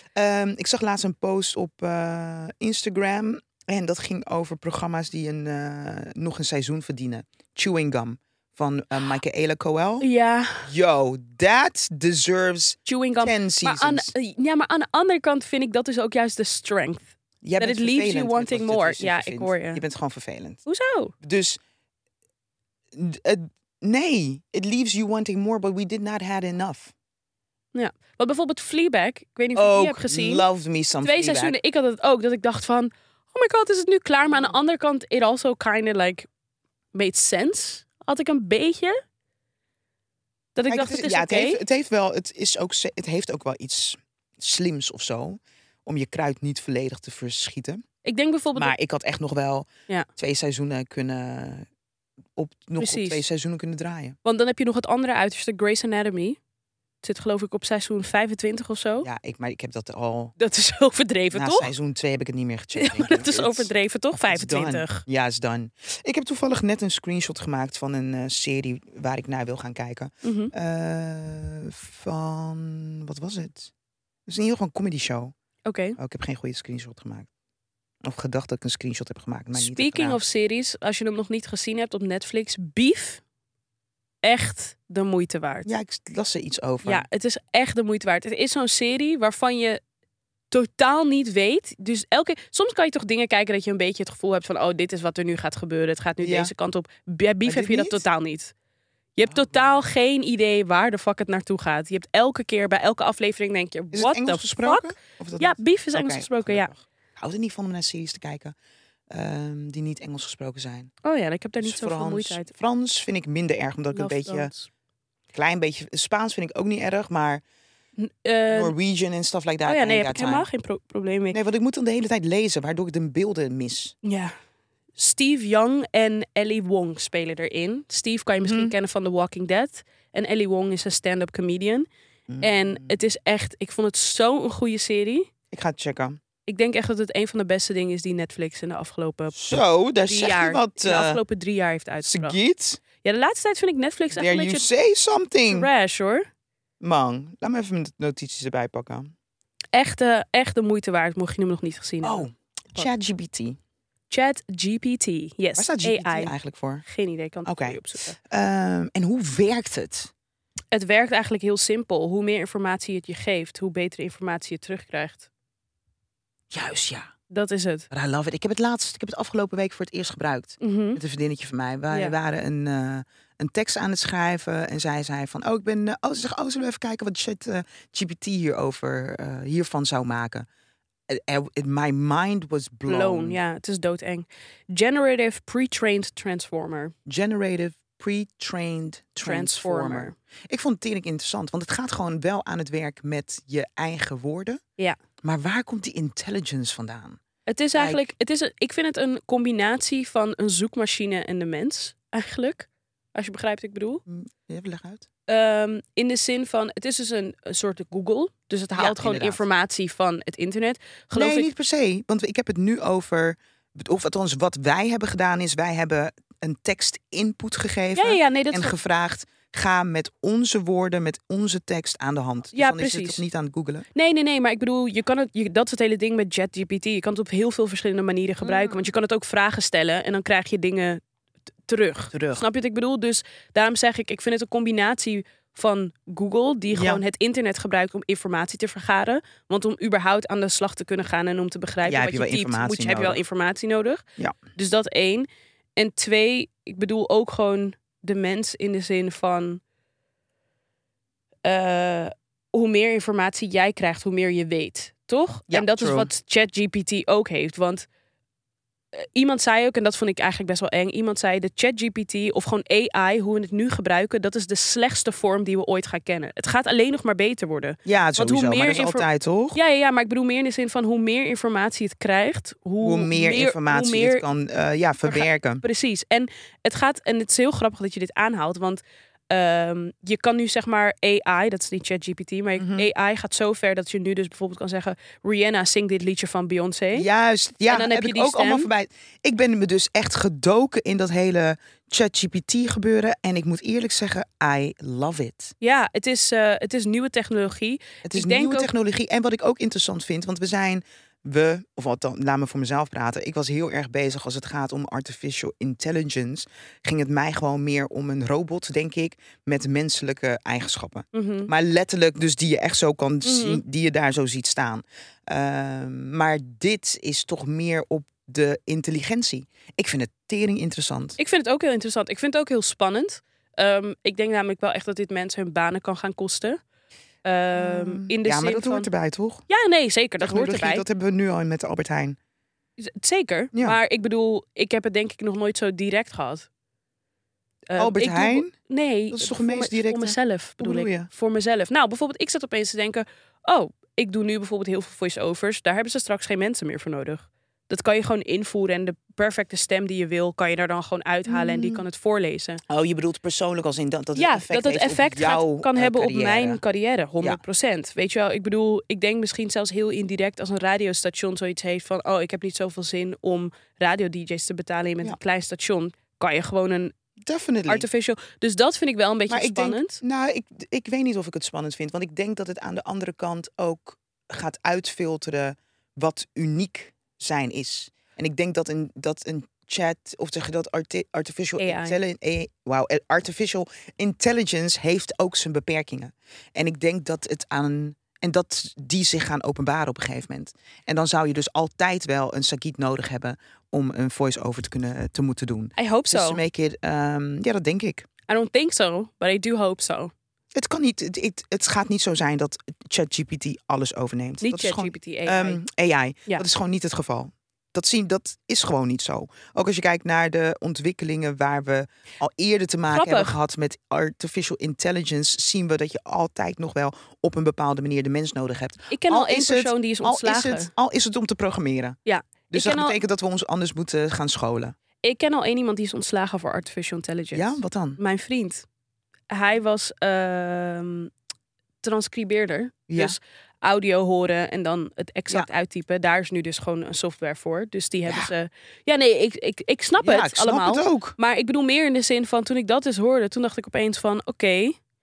Ehm, ik zag laatst een post op eh, Instagram. En dat ging over programma's die een, eh, nog een seizoen verdienen. Chewing Gum van Ah. eh Michaela Coel. Ja, Yo, that deserves chewing gum. 10 Maar aan, seasons. ja, maar aan de andere kant vind ik dat is ook juist de strength. Jij that bent it leaves you vervelend met wanting wat je more. tussen Ja, ik vindt. hoor je. Je bent gewoon vervelend. Hoezo? Dus, d- het- nee, it leaves you wanting more, but we did not had enough. Want bijvoorbeeld Fleabag, ik weet niet of je die hebt Ook gezien. loved me some twee Fleabag. seizoenen, ik had het ook, dat ik dacht van, oh my god, is het nu klaar? Maar aan Oh. de andere kant, it also kind of like made sense. Had ik een beetje. Dat ik Kijk, dacht, het het is, ja, oké. het, heeft, het heeft wel, het is ook, ze- het heeft ook wel iets slims of zo om je kruid niet volledig te verschieten. Ik denk bijvoorbeeld, Maar ik had echt nog wel Ja. twee seizoenen kunnen op nog op Precies. twee seizoenen kunnen draaien. want dan heb je nog het andere uiterste, Grey's Anatomy. Het zit geloof ik op seizoen 25 of zo. Ja, ik, maar ik heb dat al Dat is overdreven, na Oh. toch? seizoen 2 heb ik het niet meer gecheckt. denk ik. Dat is It's- overdreven, toch? it's done. 25. Ja, is dan. Ik heb toevallig net een screenshot gemaakt van een eh, serie waar ik naar wil gaan kijken. Mhm. Eh, van wat was het? Het is in ieder geval een comedy show. Oké. Oh, ik heb geen goede screenshot gemaakt. Of gedacht dat ik een screenshot heb gemaakt. Maar niet heb Speaking gedaan. of series, als je hem nog niet gezien hebt op Netflix, Beef, echt de moeite waard. Ja, ik las er iets over. Ja, het is echt de moeite waard. Het is zo'n serie waarvan je totaal niet weet. Dus elke soms kan je toch dingen kijken dat je een beetje het gevoel hebt van oh dit is wat er nu gaat gebeuren. Het gaat nu Ja. deze kant op. Bij Beef dit heb je dat niet? totaal niet. Je hebt Oh. totaal geen idee waar de fuck het naartoe gaat. Je hebt elke keer bij elke aflevering denk je Is what het Engels the gesproken? fuck? Of dat Ja, niet? Beef is Engels Oké, gesproken, ja. gelukkig. Ik hou er niet van om naar series te kijken ehm, die niet Engels gesproken zijn. Oh ja, ik heb daar Dus niet zoveel Frans- moeite uit. Frans vind ik minder erg, omdat ik Love een beetje, Frans. klein beetje... Spaans vind ik ook niet erg, maar N- eh, Norwegian en stuff like that. oh ja, I nee, ain't heb got ik helemaal time. geen pro- probleem mee. Nee, want ik moet dan de hele tijd lezen, waardoor ik de beelden mis. Ja. Steve Young en Ellie Wong spelen erin. Steve kan je misschien Hmm. kennen van The Walking Dead. En Ellie Wong is een stand-up comedian. Mhm. En het is echt, ik vond het zo'n goede serie. Ik ga het checken. Ik denk echt dat het een van de beste dingen is die Netflix in de afgelopen Zo, daar drie Eh, zeg jaar, je wat, in de eh afgelopen drie jaar heeft uitgebracht. Sagiet. Ja, de laatste tijd vind ik Netflix echt There een you beetje say something. trash hoor. Man, laat me even mijn notities erbij pakken. Echt, eh, echt de moeite waard, mocht je hem nog niet gezien hebben. Oh, ChatGPT. Chat GPT. Yes, Waar staat GPT AI. eigenlijk voor? Geen idee, ik kan het Oké. voor je opzoeken. Ehm, en hoe werkt het? het werkt eigenlijk heel simpel. Hoe meer informatie het je geeft, hoe betere informatie je terugkrijgt. Juist ja. Dat is het. But I love it. Ik heb het laatst, ik heb het afgelopen week voor het eerst gebruikt. Met een vriendinnetje van mij. Wij Mhm. Ja. waren een, eh, een tekst aan het schrijven. En zij zei van, oh, ik ben... eh, oh, ze zegt, oh, zullen we even kijken wat ChatGPT hierover, eh, hiervan eh, zou maken? eh, eh, my mind was blown. Blown, ja, het is doodeng. Generative Pre-Trained Transformer. Generative pre-trained transformer. Transformer. Ik vond het tering interessant, want het gaat gewoon wel aan het werk met je eigen woorden. Ja. Maar waar komt die intelligence vandaan? Het is Kijk. eigenlijk, het is, een- ik vind het een combinatie van een zoekmachine en de mens, eigenlijk. Als je begrijpt wat ik bedoel. Ja, leg uit. Ehm, in de zin van, het is dus een, een soort Google. Dus het Ja, haalt gewoon inderdaad. informatie van het internet. Geloof nee, ik, niet per se. Want ik heb het nu over. Of althans, wat wij hebben gedaan is, wij hebben een tekst input gegeven. ja, ja, ja, nee, dat en ge- gevraagd. Ga met onze woorden, met onze tekst aan de hand. Dus Ja, dan is het precies. toch niet aan het googelen. Nee, nee, nee, maar ik bedoel, je kan het, je, dat is het hele ding met ChatGPT. Je kan het op heel veel verschillende manieren gebruiken. Mm. Want je kan het ook vragen stellen en dan krijg je dingen t- terug. Terug. Snap je wat ik bedoel? Dus daarom zeg ik, ik vind het een combinatie van Google, die Ja. gewoon het internet gebruikt om informatie te vergaren. Want om überhaupt aan de slag te kunnen gaan en om te begrijpen Ja, wat heb je wel typt, informatie moet je, heb je wel nodig. informatie nodig. Ja. Dus dat één. En twee, ik bedoel ook gewoon de mens in de zin van... eh, hoe meer informatie jij krijgt, hoe meer je weet. Toch? Ja, en dat is true. wat ChatGPT ook heeft. Want eh, iemand zei ook, en dat vond ik eigenlijk best wel eng. Iemand zei de ChatGPT of gewoon AI, hoe we het nu gebruiken, dat is de slechtste vorm die we ooit gaan kennen. Het gaat alleen nog maar beter worden. Ja, hoe sowieso. meer maar dat is info- altijd toch? Ja, ja, ja, maar ik bedoel meer in de zin van hoe meer informatie het krijgt, hoe, hoe meer informatie hoe meer het kan eh, ja, verwerken. Precies. En het gaat, en het is heel grappig dat je dit aanhaalt, want ehm, je kan nu zeg maar AI, dat is niet ChatGPT, maar je- Mhm. AI gaat zo ver dat je nu dus bijvoorbeeld kan zeggen: Rihanna zingt dit liedje van Beyoncé. Juist, ja, En dan heb heb je ik die ook allemaal stem. voorbij. Ik ben me dus echt gedoken in dat hele ChatGPT gebeuren. En ik moet eerlijk zeggen, I love it. Ja, het is, eh, het is nieuwe technologie. Het is Ik denk nieuwe ook- technologie. En wat ik ook interessant vind, want we zijn, we, of althans, laat me voor mezelf praten. Ik was heel erg bezig als het gaat om artificial intelligence. Ging het mij gewoon meer om een robot, denk ik, met menselijke eigenschappen. Mhm. Maar letterlijk, dus die je echt zo kan zien, Mhm. die je daar zo ziet staan. Ehm, maar dit is toch meer op de intelligentie. Ik vind het tering interessant. Ik vind het ook heel interessant. Ik vind het ook heel spannend. Ehm, ik denk namelijk wel echt dat dit mensen hun banen kan gaan kosten. Ehm, in de Mm. ja, zin maar dat van... hoort erbij, toch? Ja, nee, zeker. Dat hoort Technologie, erbij. Ehm, Dat hebben we nu al met Albert Heijn. Z- Zeker. Ja. Maar ik bedoel, ik heb het denk ik nog nooit zo direct gehad. Ehm, Albert ik doe- Heijn? nee. Dat is toch voor het meest me- directe? Voor mezelf bedoel, bedoel ik. je? Voor mezelf. Nou, bijvoorbeeld, ik zat opeens te denken... Oh, ik doe nu bijvoorbeeld heel veel voice-overs. Daar hebben ze straks geen mensen meer voor nodig. Dat kan je gewoon invoeren. En de perfecte stem die je wil, kan je daar dan gewoon uithalen. En die Mm. kan het voorlezen. Oh, je bedoelt persoonlijk als in dat, dat ja, dat het effect gaat- eh, kan hebben op mijn carrière, 100%. Weet je wel, ik bedoel, ik denk misschien zelfs heel indirect als een radiostation zoiets heeft van: oh, ik heb niet zoveel zin om radio-DJ's te betalen. Je bent Ja. een klein station, kan je gewoon een Definitely. artificial. Dus dat vind ik wel een beetje maar ik spannend. denk, nou, ik, ik weet niet of ik het spannend vind. Want ik denk dat het aan de andere kant ook gaat uitfilteren wat uniek zijn is. En ik denk dat een, dat een chat, of zeg je dat arti- artificial, AI. intelli- eh, wauw, eh, artificial intelligence heeft ook zijn beperkingen. En ik denk dat het aan. En dat die zich gaan openbaren op een gegeven moment. En dan zou je dus altijd wel een sagiet nodig hebben om een voice-over te kunnen te moeten doen. I hope Dus so. to make it, ehm, ja, dat denk ik. I don't think so, but I do hope so. Het kan niet. Het, het, het gaat niet zo zijn dat ChatGPT alles overneemt. Niet dat is gewoon- ChatGPT AI. Ehm, AI. Ja. Dat is gewoon niet het geval. Dat, zien, dat is gewoon niet zo. Ook als je kijkt naar de ontwikkelingen waar we al eerder te maken hebben Grappig. gehad met artificial intelligence, zien we dat je altijd nog wel op een bepaalde manier de mens nodig hebt. ik ken al al, één is het- persoon die is Al is, ontslagen. het, al is het om te programmeren. Ja, Dus dat ik ken al- betekent dat we ons anders moeten gaan scholen. Ik ken al één iemand die is ontslagen voor artificial intelligence. Ja, wat dan? Mijn vriend. Hij was ehm, transcribeerder. Ja. Dus audio horen en dan het exact uittypen. Daar is nu dus gewoon een software voor. Dus die hebben Ja. ze. Ja, nee, ik, ik, ik snap ja, het ik snap allemaal. het ook. Maar ik bedoel meer in de zin van toen ik dat eens hoorde, toen dacht ik opeens van oké,